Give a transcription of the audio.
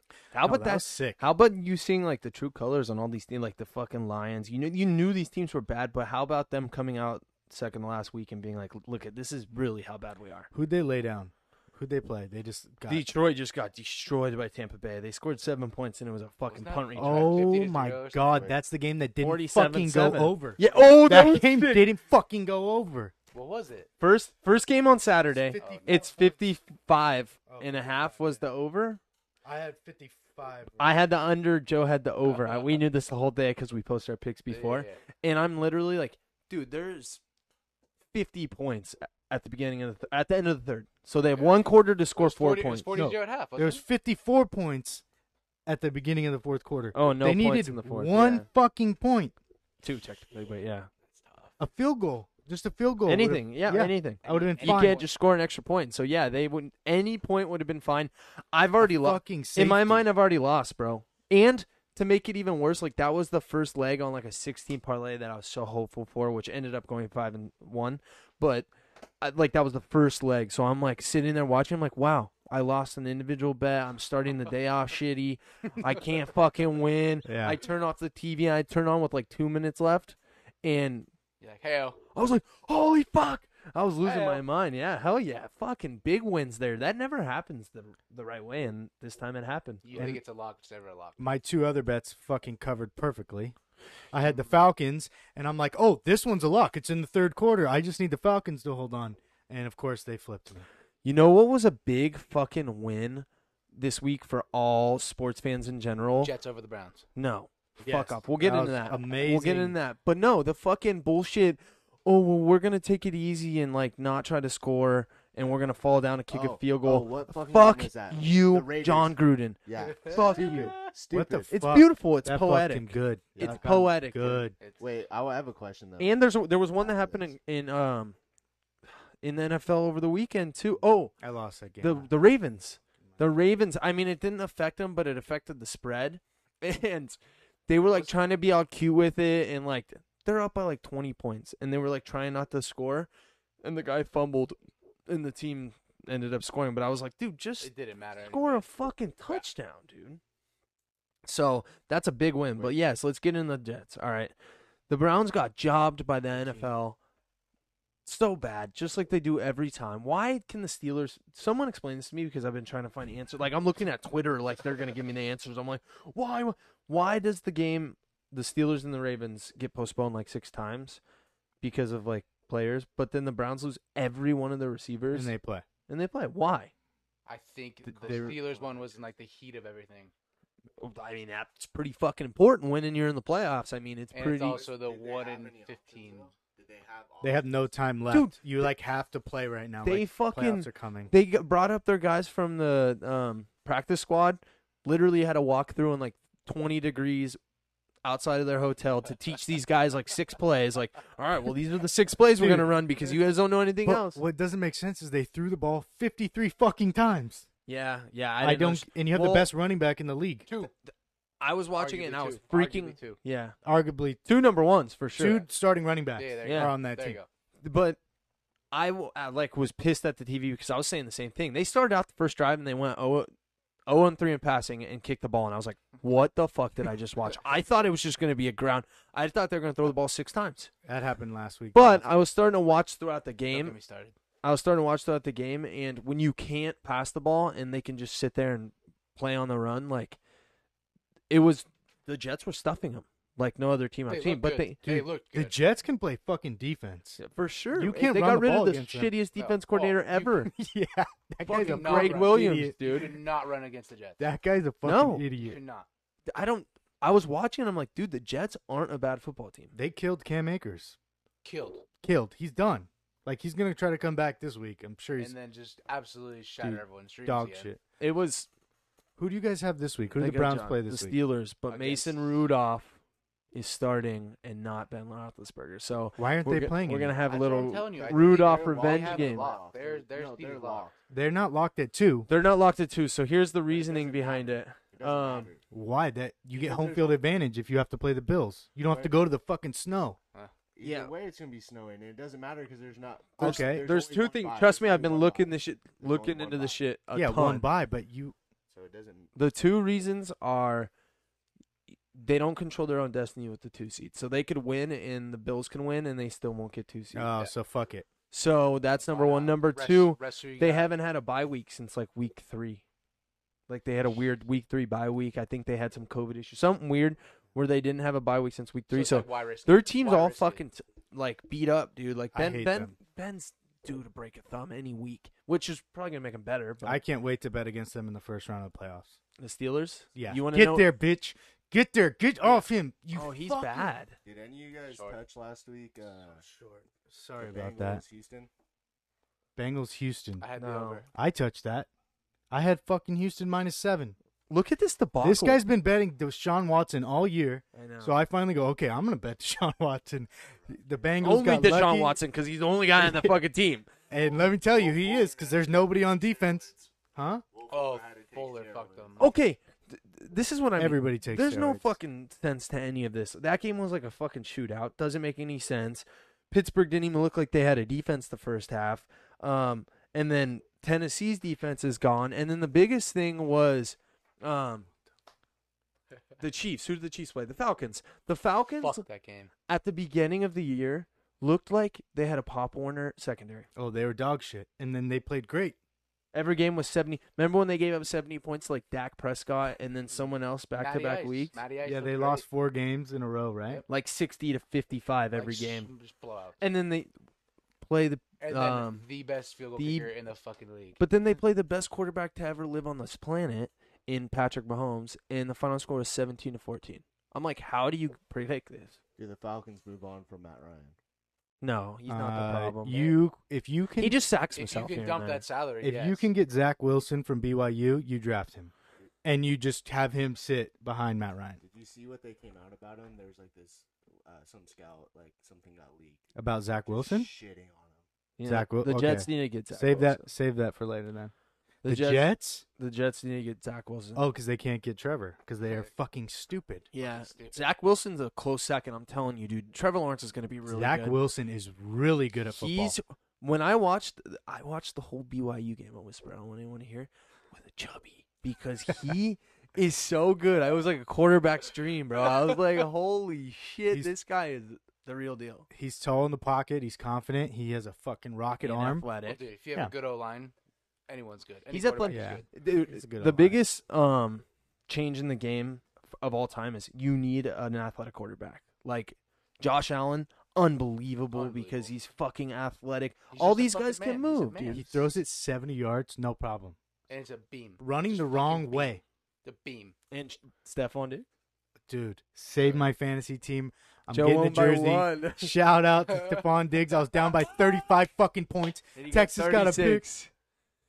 how No, about that that? was sick. How about you seeing like the true colors on all these teams, like the fucking Lions? You knew you knew these teams were bad, but how about them coming out second to last week and being like, "Look at this is really how bad we are." Who'd they lay down? Who'd they play? They just got. Detroit just got destroyed by Tampa Bay. They scored seven points and it was a fucking Wasn't that- punt return. oh 50 to my zero or god, something. that's the game that didn't 47 fucking go seven. over. Yeah. Oh, that, that was game sick. didn't fucking go over. What was it? First first game on Saturday. It's It's 54 55 Oh, and a half was the over. I had fifty-five. I had the under, Joe had the over. I- we knew this the whole day cuz we posted our picks before. Yeah, And I'm literally like, dude, there's 50 points a- at the beginning of the th- at the end of the third. So they have Yeah. one quarter to It score was 4 40 it points. was 40 No, zero at half. There was wasn't fifty-four points at the beginning of the fourth quarter. Oh, no they points needed in the fourth, one yeah. fucking point, Two technically, but yeah. it? That's tough. a field goal, just a field goal. would've- Anything. Yeah, anything. I would have been You fine. can't just score an extra point. So yeah, they wouldn't any point would have been fine. I've already A lost. fucking In my safety. mind I've already lost, bro. And to make it even worse, like that was the first leg on like a 16 parlay that I was so hopeful for, which ended up going 5 and 1, but I, like that was the first leg. So I'm like sitting there watching I'm like, "Wow, I lost an individual bet. I'm starting the day off shitty. I can't fucking win." Yeah. I turn off the TV and I turn on with like 2 minutes left and You're like, hey, I was like, holy fuck. I was losing my Hell. mind. Yeah, hell yeah. Fucking big wins there. That never happens the the right way, and this time it happened. you And- think it's a lock? It's never a lock. my two other bets fucking covered perfectly. I had the Falcons, and I'm like, oh, this one's a lock. It's in the third quarter. I just need the Falcons to hold on. And of course, they flipped me. You know what was a big fucking win this week for all sports fans in general? Jets over the Browns. No. Yes. Fuck off. We'll get That into was that. We'll get amazing. into that. But no, the fucking bullshit. Oh, well, we're going to take it easy and, like, not try to score, and we're going to fall down and kick Oh, a field oh, goal. what fucking Fuck game was that? The you, Raiders. John Gruden. Yeah. Fuck you. What Stupid. Stupid. the It's fuck? beautiful. It's That poetic. fucking good. Yeah. It's Fucking poetic. Good. It's, Wait, I will have a question though. And there's there was one that happened in, in um in the NFL over the weekend too. Oh, I lost that game. the the Ravens, the Ravens. I mean, it didn't affect them, but it affected the spread, and they were like trying to be all cute with it, and like they're up by like twenty points, and they were like trying not to score, and the guy fumbled, and the team ended up scoring. But I was like, dude, just it didn't matter. score a fucking touchdown, dude. So that's a big win. But yes, let's get in the Jets. All right. The Browns got jobbed by the NFL so bad, just like they do every time. Why can the Steelers someone explain this to me because I've been trying to find answers. Like I'm looking at Twitter like they're gonna give me the answers. I'm like, why why does the game the Steelers and the Ravens get postponed like six times because of like players, but then the Browns lose every one of their receivers and they play. and they play. Why? I think the Th- they were- Steelers one was in like the heat of everything. I mean, that's pretty futy important winning you're in the playoffs. I mean, it's And it's pretty. also the Did they one have in any options, 15. though? Did they have all- They have no time left. Dude, you like have to play right now. they like, fucking- playoffs are coming. they g- brought up their guys from the um, practice squad. Literally had a walkthrough in like 20 degrees outside of their hotel to teach these guys like six plays. Like, all right, well, these are the six plays we're Dude. gonna run because you guys don't know anything But else. what doesn't make sense is they threw the ball 53 fucking times. Yeah, yeah. I, I, didn't don't. underst- And you have Well, the best running back in the league, Two. I was watching it and I Arguably was two. freaking. Arguably two. Yeah, arguably two number ones for sure. two starting running backs Yeah, there you are go. on that there team. you go. but I, w- I, like was pissed at the TV because I was saying the same thing. They started out the first drive and they went 0 0 and 3 in passing and kicked the ball and I was like, "What the fuck did I just watch?" I thought it was just going to be a ground. I thought they were going to throw the ball 6 times. That happened last week. But I was starting to watch throughout the Don't game. get me started. I was starting to watch throughout the game and when you can't pass the ball and they can just sit there and play on the run like it was the Jets were stuffing them like no other team I've They seen, looked but good. they they looked the good. Jets can play fucking defense. Yeah, for sure. You They- can't they run got the rid ball of the against them. shittiest No. defense Well, coordinator you- ever. yeah, that guy's a Fucking not Greg fucking run. Williams, idiot. You dude. do not run against the Jets. That guy's a fucking No. You do idiot. not. I don't. I was watching. I'm like, dude, the Jets aren't a bad football team. They killed Cam Akers. Killed. Killed. He's done. Like he's gonna try to come back this week. I'm sure he's And then just absolutely shatter Dude, everyone's dreams. dog again. shit. It was. Who do you guys have this week? Who do They got the Browns John- play this The week? Steelers, but Against- Mason Rudolph is starting and not Ben Roethlisberger. So Why aren't we're, they go- playing? we're him? gonna have a That's what I'm little. telling you, I think Rudolph they're- well, they revenge have it game. locked. There's there's no, Peter's they're locked. locked. They're not locked at two. They're not locked at two, so here's the reasoning behind it. It doesn't Um, matter. Why that you get Because home there's field no- advantage if you have to play the Bills. You don't have to go to the fucking snow. Either yeah. way, it's gonna be snowing. and It doesn't matter because there's not. There's- Okay. There's only two one things. bye. Trust me, There's I've been only one looking bye. this shit, There's only looking one into bye. this shit a yeah, ton. one by, but you So it doesn't. The two reasons are they don't control their own destiny with the two seed, so they could win and the Bills can win, and they still won't get two Oh, seed. so fuck it. so that's number Why one. not? Number Rest- two, rest who you they got. haven't had a bye week since like week three. Like they had a weird week three bye week. I think they had some COVID issue, something weird where they didn't have a bye week since week three. it's So, like, why risk it? their team's Why all risk it? fucking t- like beat up, dude. Like I Ben, hate Ben, them. Ben's due to break a thumb any week, which is probably gonna make him better. But I can't wait to bet against them in the first round of the playoffs. the Steelers, Yeah, you want to get know? there, bitch. Get there. Get off him. You oh, he's fucking- bad. Did any of you guys Sorry. touch last week? Uh, Short. Sorry the about Bengals, that. Houston. Bengals, Houston. I had the No. over. I touched that. I had fucking Houston minus seven. Look at this debacle. This guy's been betting Deshaun Watson all year. I know. So I finally go, okay, I'm gonna bet Deshaun Watson. The Bengals only got Deshaun lucky, Watson because he's the only guy on the fucking team. and let me tell you, he is because there's nobody on defense, huh? Wolf Oh, had to take Fuller steroids. fucked them. Okay, th- th- this is what I mean. Everybody takes. There's no steroids. fucking sense to any of this. That game was like a fucking shootout. Doesn't make any sense. Pittsburgh didn't even look like they had a defense the first half. Um, and then Tennessee's defense is gone. And then the biggest thing was um, the Chiefs. Who did the Chiefs play? The Falcons. The Falcons Fuck that game. at the beginning of the year looked like they had a Pop Warner secondary. Oh, they were dog shit, and then they played great. Every game was 70. Remember when they gave up 70 points to, like Dak Prescott and then someone else back to Matty back Ice. weeks? Matty Ice yeah, looked they great. lost four games in a row, right? Yep. Like 60 to 55 every Like, game. s- Just blow out. and then they play the And then um the best field goal the- kicker in the fucking league. but then they play the best quarterback to ever live on this planet in Patrick Mahomes and the final score was 17 to 14. I'm like how do you predict this? Dude, the Falcons move on from Matt Ryan. No, he's not Uh, the problem. You, if you can, he just sacks if you himself can here dump and there. that salary, if yes. you can get Zach Wilson from BYU, you draft him, and you just have him sit behind Matt Ryan Did you see what they came out about him? There was like this, uh, some scout, like something got leaked. about Zach Just Wilson. shitting on You know, Zach Wil- the Jets okay. need to get Zach Save Wilson. that. Save that for later then. The, The, Jets, Mm-hmm. Jets? the Jets need to get Zach Wilson. Oh, because they can't get Trevor because they are fucking stupid. yeah. fucking stupid. Zach Wilson's a close second, I'm telling you, dude. Trevor Lawrence is going to be really Zach good. Wilson is really good at football. He's when I watched I watched the whole BYU game on Whisper. I don't want anyone to hear with a chubby because he is so good. I was like a quarterback stream, bro. I was like, holy shit, He's- this guy is the real deal. He's tall in the pocket. He's confident. He has a fucking rocket And arm. Well, athletic. dude, if you have Yeah. a good O line, anyone's good. Any He's athletic. quarterback is Dude, He's a good the O-line. biggest um change in the game of all time is you need an athletic quarterback. Like Josh Allen, unbelievable, because Unbelievable. he's fucking athletic. He's all just a these guys fucking can man. He's a move, man. dude. He throws it 70 yards, no problem. good. And it's a beam. Running Just the fucking wrong beam. way. The beam. And Stephon Diggs. Dude, save my fantasy team. I'm Joe getting a won by jersey. one. Shout out to Stephon Diggs. I was down by 35 fucking points. And he got Texas got, a pick. 36.